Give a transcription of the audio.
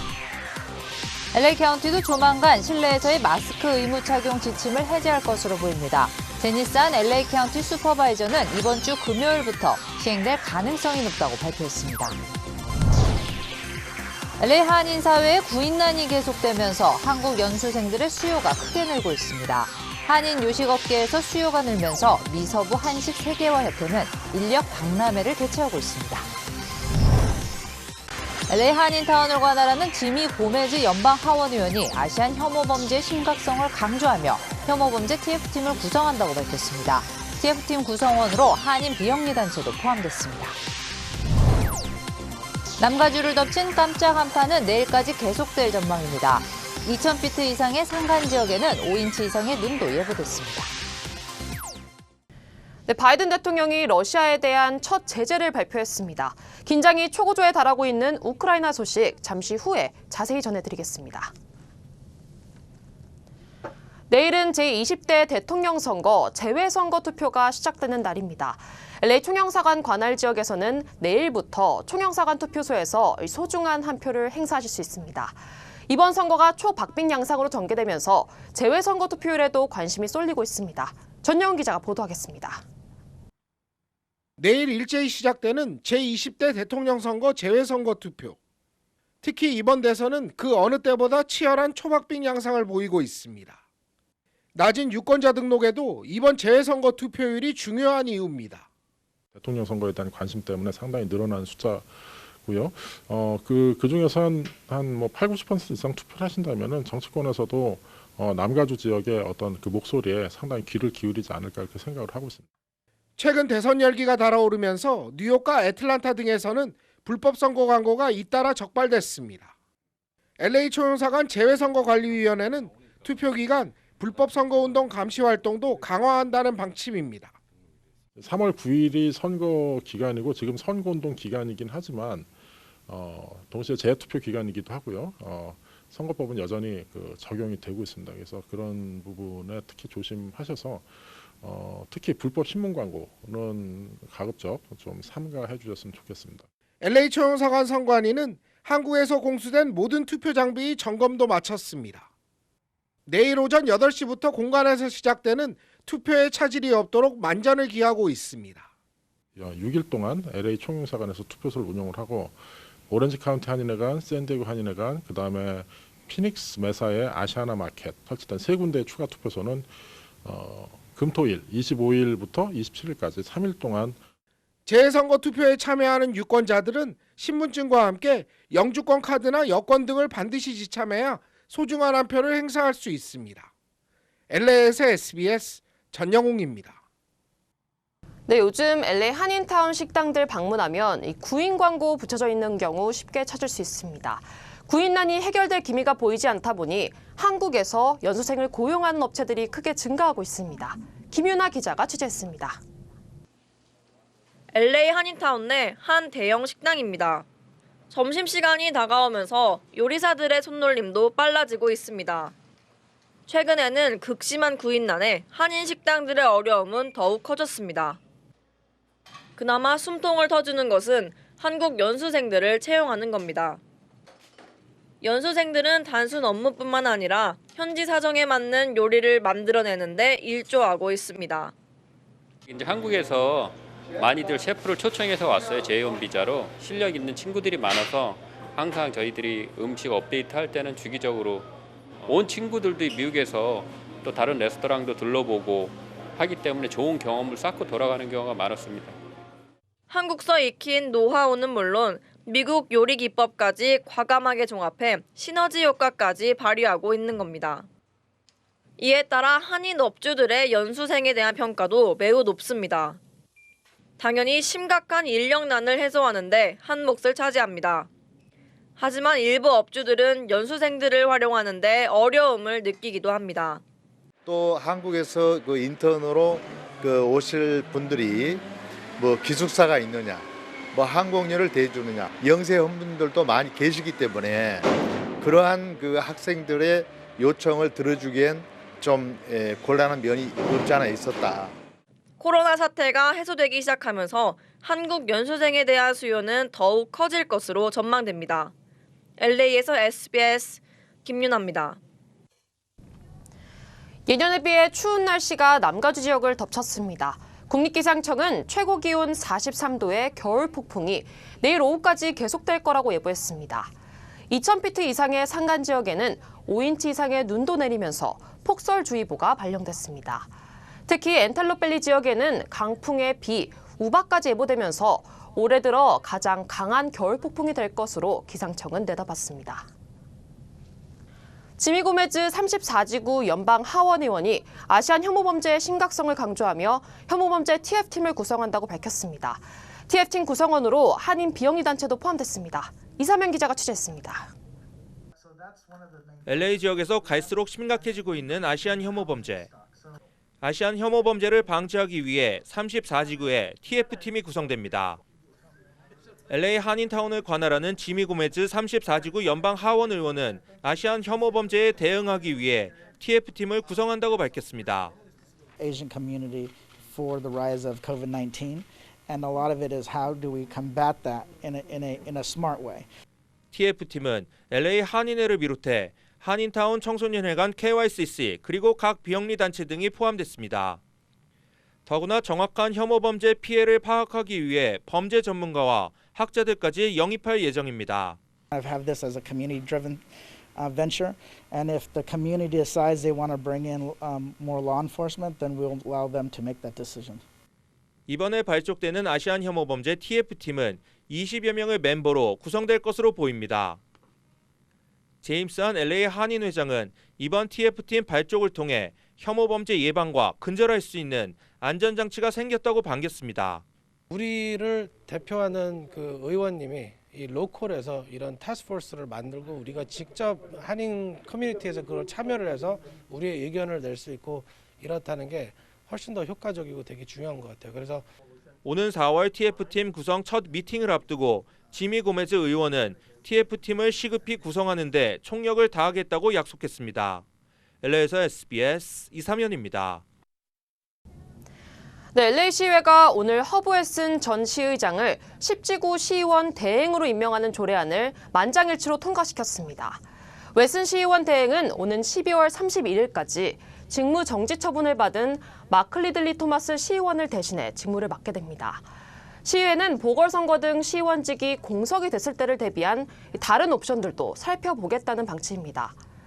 LA 카운티도 조만간 실내에서의 마스크 의무 착용 지침을 해제할 것으로 보입니다. 제니산 LA 카운티 슈퍼바이저는 이번 주 금요일부터 시행될 가능성이 높다고 발표했습니다. LA 한인 사회의 구인난이 계속되면서 한국 연수생들의 수요가 크게 늘고 있습니다. 한인 요식업계에서 수요가 늘면서 미서부 한식 세계화 협회는 인력 박람회를 개최하고 있습니다. LA 한인타운을 관할하는 지미 고메즈 연방 하원 의원이 아시안 혐오 범죄의 심각성을 강조하며 혐오 범죄 TF팀을 구성한다고 밝혔습니다. TF팀 구성원으로 한인 비영리 단체도 포함됐습니다. 남가주를 덮친 깜짝 한파는 내일까지 계속될 전망입니다. 2,000피트 이상의 산간 지역에는 5인치 이상의 눈도 예보됐습니다. 네, 바이든 대통령이 러시아에 대한 첫 제재를 발표했습니다. 긴장이 초고조에 달하고 있는 우크라이나 소식 잠시 후에 자세히 전해드리겠습니다. 내일은 제20대 대통령 선거 재외선거 투표가 시작되는 날입니다. LA 총영사관 관할 지역에서는 내일부터 총영사관 투표소에서 소중한 한 표를 행사하실 수 있습니다. 이번 선거가 초박빙 양상으로 전개되면서 재외선거 투표율에도 관심이 쏠리고 있습니다. 전영훈 기자가 보도하겠습니다. 내일 일제히 시작되는 제20대 대통령 선거 재외선거 투표. 특히 이번 대선은 그 어느 때보다 치열한 초박빙 양상을 보이고 있습니다. 낮은 유권자 등록에도 이번 재외선거 투표율이 중요한 이유입니다. 대통령 선거에 대한 관심 때문에 상당히 늘어난 숫자 고요. 어, 그, 그 중에서 한, 한뭐 8, 90% 이상 투표를 하신다면은 정치권에서도 어, 남가주 지역의 어떤 그 목소리에 상당히 귀를 기울이지 않을까 이렇게 생각을 하고 있습니다. 최근 대선 열기가 달아오르면서 뉴욕과 애틀란타 등에서는 불법 선거 광고가 잇따라 적발됐습니다. LA 초영사관 재외선거관리위원회는 투표 기간 불법 선거운동 감시 활동도 강화한다는 방침입니다. 3월 9일이 선거 기간이고 지금 선거운동 기간이긴 하지만 어, 동시에 재투표 기간이기도 하고요. 어, 선거법은 여전히 그 적용이 되고 있습니다. 그래서 그런 부분에 특히 조심하셔서 어, 특히 불법 신문 광고는 가급적 좀 삼가해 주셨으면 좋겠습니다. LA 초영사관 선관위는 한국에서 공수된 모든 투표 장비 점검도 마쳤습니다. 내일 오전 8시부터 공간에서 시작되는 투표에 차질이 없도록 만전을 기하고 있습니다. 6일 동안 LA 총영사관에서 투표소를 운영을 하고 오렌지 카운티 한인회관, 샌디에고 한인회관, 그 다음에 피닉스 메사의 아시아나 마켓 설치된 세 군데의 추가 투표소는 어, 금토일 25일부터 27일까지 3일 동안 재선거 투표에 참여하는 유권자들은 신분증과 함께 영주권 카드나 여권 등을 반드시 지참해야 소중한 한 표를 행사할 수 있습니다. LA에서 SBS 전영웅입니다. 네, 요즘 LA 한인타운 식당들 방문하면 이 구인 광고 붙여져 있는 경우 쉽게 찾을 수 있습니다. 구인난이 해결될 기미가 보이지 않다 보니 한국에서 연수생을 고용하는 업체들이 크게 증가하고 있습니다. 김윤아 기자가 취재했습니다. LA 한인타운 내 한 대형 식당입니다. 점심시간이 다가오면서 요리사들의 손놀림도 빨라지고 있습니다. 최근에는 극심한 구인난에 한인 식당들의 어려움은 더욱 커졌습니다. 그나마 숨통을 터주는 것은 한국 연수생들을 채용하는 겁니다. 연수생들은 단순 업무뿐만 아니라 현지 사정에 맞는 요리를 만들어내는데 일조하고 있습니다. 이제 한국에서 많이들 셰프를 초청해서 왔어요. 재회원 비자로 실력 있는 친구들이 많아서 항상 저희들이 음식 업데이트 할 때는 주기적으로 온 친구들도 미국에서 또 다른 레스토랑도 둘러보고 하기 때문에 좋은 경험을 쌓고 돌아가는 경우가 많았습니다. 한국서 익힌 노하우는 물론 미국 요리 기법까지 과감하게 종합해 시너지 효과까지 발휘하고 있는 겁니다. 이에 따라 한인 업주들의 연수생에 대한 평가도 매우 높습니다. 당연히 심각한 인력난을 해소하는데 한 몫을 차지합니다. 하지만 일부 업주들은 연수생들을 활용하는데 어려움을 느끼기도 합니다. 또 한국에서 그 인턴으로 그 오실 분들이 뭐 기숙사가 있느냐, 뭐 항공료를 대주느냐, 영세한 분들도 많이 계시기 때문에 그러한 그 학생들의 요청을 들어주기엔 좀 에, 곤란한 면이 없지 않아 있었다. 코로나 사태가 해소되기 시작하면서 한국 연수생에 대한 수요는 더욱 커질 것으로 전망됩니다. LA에서 SBS 김윤아입니다. 예년에 비해 추운 날씨가 남가주 지역을 덮쳤습니다. 국립기상청은 최고 기온 43도의 겨울 폭풍이 내일 오후까지 계속될 거라고 예보했습니다. 2,000피트 이상의 산간 지역에는 5인치 이상의 눈도 내리면서 폭설주의보가 발령됐습니다. 특히 엔텔로밸리 지역에는 강풍에 비, 우박까지 예보되면서 올해 들어 가장 강한 겨울 폭풍이 될 것으로 기상청은 내다봤습니다. 지미 고메즈 34지구 연방 하원 의원이 아시안 혐오 범죄의 심각성을 강조하며 혐오 범죄 TF팀을 구성한다고 밝혔습니다. TF팀 구성원으로 한인 비영리 단체도 포함됐습니다. 이사면 기자가 취재했습니다. LA 지역에서 갈수록 심각해지고 있는 아시안 혐오 범죄. 아시안 혐오 범죄를 방지하기 위해 34지구의 TF팀이 구성됩니다. LA 한인타운을 관할하는 지미 고메즈 34지구 연방 하원 의원은 아시안 혐오 범죄에 대응하기 위해 TF팀을 구성한다고 밝혔습니다. Asian community for the rise of COVID-19, and a lot of it is how do we combat that in a, in a, in a smart way. TF팀은 LA 한인회를 비롯해 한인타운 청소년회관 KYCC 그리고 각 비영리 단체 등이 포함됐습니다. 더구나 정확한 혐오 범죄 피해를 파악하기 위해 범죄 전문가와 학자들까지 영입할 예정입니다. I have this as a community-driven uh, venture, and if the community decides they want to bring in um, more law enforcement, then we'll allow them to make that decision. 이번에 발족되는 아시안 혐오 범죄 TF팀은 20여 명의 멤버로 구성될 것으로 보입니다. 제임스 한 LA 한인 회장은 이번 TF팀 발족을 통해 혐오 범죄 예방과 근절할 수 있는 안전 장치가 생겼다고 반겼습니다. 우리를 대표하는 그 의원님이 이 로컬에서 이런 타스포스를 만들고 우리가 직접 한인 커뮤니티에서 그걸 참여를 해서 우리의 의견을 낼 수 있고 이렇다는 게 훨씬 더 효과적이고 되게 중요한 것 같아요. 그래서 오는 4월 TF팀 구성 첫 미팅을 앞두고 지미 고메즈 의원은 TF팀을 시급히 구성하는데 총력을 다하겠다고 약속했습니다. LA에서 SBS 이삼현입니다. 네, LA 시의회가 오늘 허브웨슨 전 시의장을 10지구 시의원 대행으로 임명하는 조례안을 만장일치로 통과시켰습니다. 웨슨 시의원 대행은 오는 12월 31일까지 직무 정지 처분을 받은 마클리들리 토마스 시의원을 대신해 직무를 맡게 됩니다. 시의회는 보궐선거 등 시의원직이 공석이 됐을 때를 대비한 다른 옵션들도 살펴보겠다는 방침입니다.